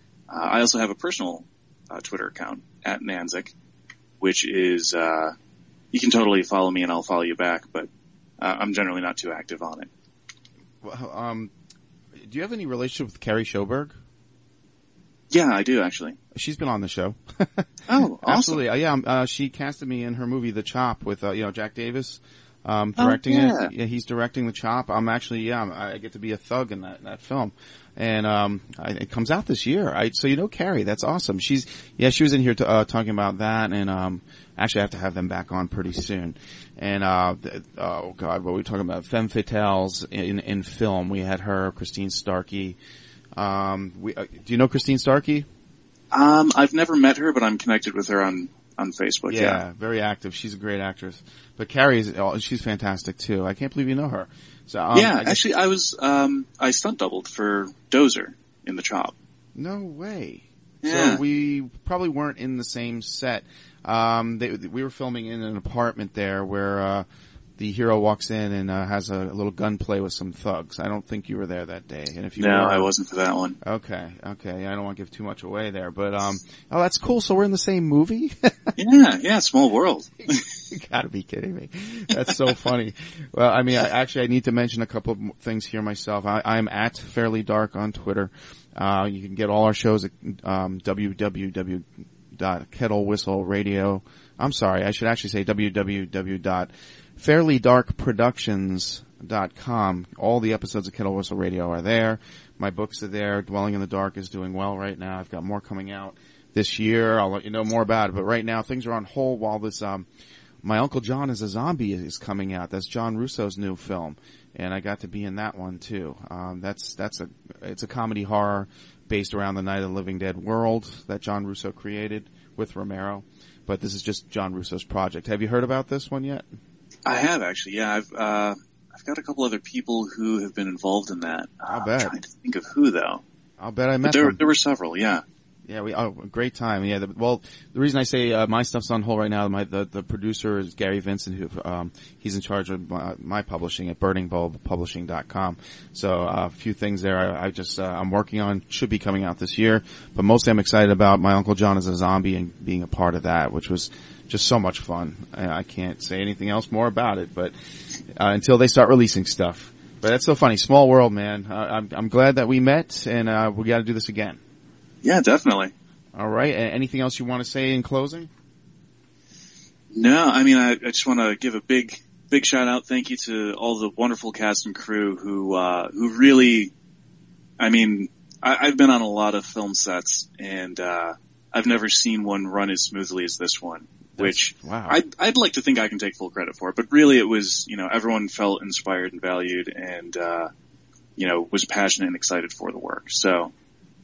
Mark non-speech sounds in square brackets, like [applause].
Uh, I also have a personal uh, Twitter account at Nandzik, which is uh, you can totally follow me and I'll follow you back. But uh, I'm generally not too active on it. Well, um, do you have any relationship with Carrie Schoberg? Yeah, I do actually. She's been on the show. [laughs] Oh, awesome. Absolutely. Uh, yeah, um, uh, she casted me in her movie The Chop with, uh, you know, Jack Davis, um, Oh, directing yeah. it. Yeah, he's directing The Chop. I'm actually, yeah, I'm, I get to be a thug in that, that film. And, um, I, it comes out this year. I, so you know Carrie, that's awesome. She's, yeah, she was in here to, uh, talking about that and, um, actually I have to have them back on pretty soon. And, uh, th- oh god, what were we talking about? Femme Fatales in, in film. We had her, Christine Starkey. Um, we, uh, do you know Christine Starkey? Um, I've never met her, but I'm connected with her on on Facebook. Yeah, yeah. very active. She's a great actress. But Carrie's, oh, she's fantastic too. I can't believe you know her. So, um, yeah, I guess- actually, I was um, I stunt doubled for Dozer in the Chop. no way. Yeah. So we probably weren't in the same set. Um, they, we were filming in an apartment there where, uh, the hero walks in and uh, has a, little gunplay with some thugs. I don't think you were there that day. And if you No, were, I wasn't for that one. Okay, okay. I don't want to give too much away there, but um, oh, that's cool. So we're in the same movie. [laughs] Yeah, yeah, small world. [laughs] you gotta be kidding me. That's so funny. Well, I mean, I, actually, I need to mention a couple of things here myself. I, I'm at Fairly Dark on Twitter. Uh, you can get all our shows at um, www.kettlewhistleradio. I'm sorry, I should actually say www.fairlydarkproductions.com. All the episodes of Kettle Whistle Radio are there. My books are there. Dwelling in the Dark is doing well right now. I've got more coming out this year. I'll let you know more about it. But right now, things are on hold while this um, my Uncle John is a Zombie is coming out. That's John Russo's new film, and I got to be in that one too. Um, that's that's a it's a comedy horror based around the Night of the Living Dead world that John Russo created with Romero. But this is just John Russo's project. Have you heard about this one yet? I have actually. Yeah, I've uh, I've got a couple other people who have been involved in that. I'll Uh, bet. I'm trying to think of who though. I'll bet I But met there, them. there were several. Yeah. Yeah, we oh great time. Yeah, the, well, the reason I say uh, my stuff's on hold right now, my the, the producer is Gary Vincent, who um, he's in charge of my, my publishing at BurningBulbPublishing.com. So uh, a few things there. I, I just uh, I'm working on should be coming out this year, but mostly I'm excited about my Uncle John as a zombie and being a part of that, which was just so much fun. I, can't say anything else more about it, but uh, until they start releasing stuff. But that's so funny. Small world, man. Uh, I'm I'm glad that we met, and uh, we got to do this again. Yeah, definitely. All right. Anything else you want to say in closing? No, I mean, I, I just want to give a big, big shout out. Thank you to all the wonderful cast and crew who, uh, who really, I mean, I, I've been on a lot of film sets, and uh, I've never seen one run as smoothly as this one. Which wow. I'd, I'd like to think I can take full credit for, but really it was, you know, everyone felt inspired and valued, and uh, you know, was passionate and excited for the work. So,